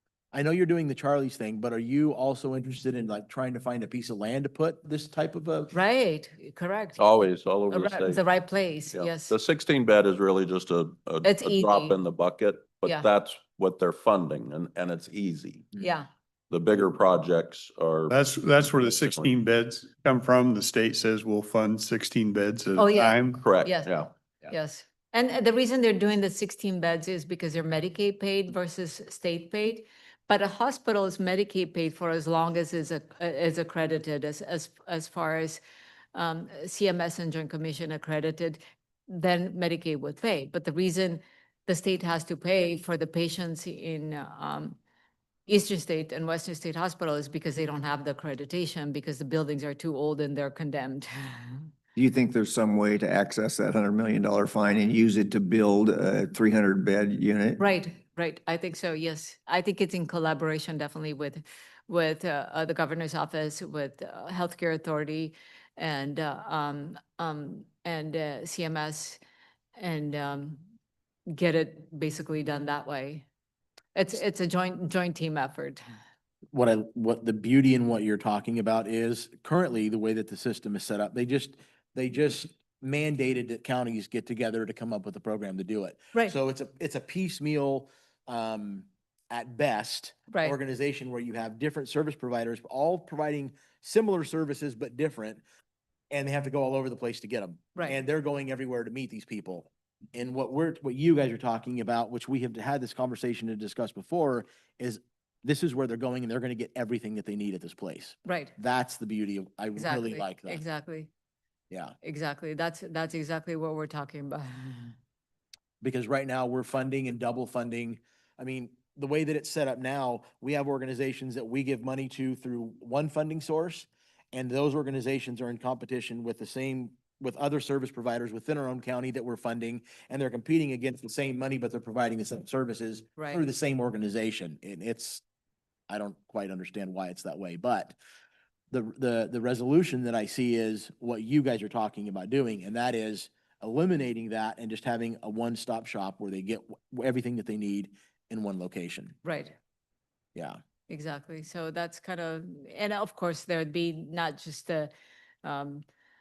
I know you're doing the Charlie's thing, but are you also interested in like trying to find a piece of land to put this type of a? Right, correct. Always, all over Arri- the The state. right place, Yeah. yes. The sixteen bed is really just a, a It's a drop easy. in the bucket, Yeah. but that's what they're funding and, and it's easy. Yeah, The bigger projects are. That's, that's where the Different. sixteen beds come from. The state says we'll fund sixteen beds at Oh, a yeah. time. Correct, Yes. yeah. Yeah. yes. And uh, the reason they're doing the sixteen beds is because they're Medicaid paid versus state paid. But a hospital is Medicaid paid for as long as is, a- uh, is accredited as, as, as far as um, CMS and Joint Commission accredited, then Medicaid would pay. But the reason the state has to pay for the patients in uh, um, Eastern State and Western State Hospital is because they don't have the accreditation because the buildings are too old and they're condemned. Do you think there's some way to access that hundred million dollar fine and use it to build a three hundred bed unit? Right, right. I think so, yes. I think it's in collaboration definitely with, with uh, uh, the governor's office, with uh, Healthcare Authority and, uh, um, um, and uh, CMS and um, get it basically done that way. It's, it's a joint, joint team effort. what I, what the beauty in what you're talking about is currently the way that the system is set up, they just, they just mandated that counties get together to come up with a program to do it. Right, So it's a, it's a piecemeal, um, at best, right. organization where you have different service providers, all providing similar services but different. And they have to go all over the place to get them. Right. And they're going everywhere to meet these people. And what we're, what you guys are talking about, which we have had this conversation to discuss before, is this is where they're going and they're gonna get everything that they need at this place. Right, That's the beauty of, I exactly. really like that. Exactly, Yeah, exactly. That's, that's exactly what we're talking about. because right now we're funding and double funding. I mean, the way that it's set up now, we have organizations that we give money to through one funding source. And those organizations are in competition with the same, with other service providers within our own county that we're funding. And they're competing against the same money, but they're providing the same services through Right, the same organization. And it's, I don't quite understand why it's that way, but the, the, the resolution that I see is what you guys are talking about doing, and that is eliminating that and just having a one-stop shop where they get wh- everything that they need in one location. right. Yeah. Exactly. So that's kind of, and of course, there'd be not just the um,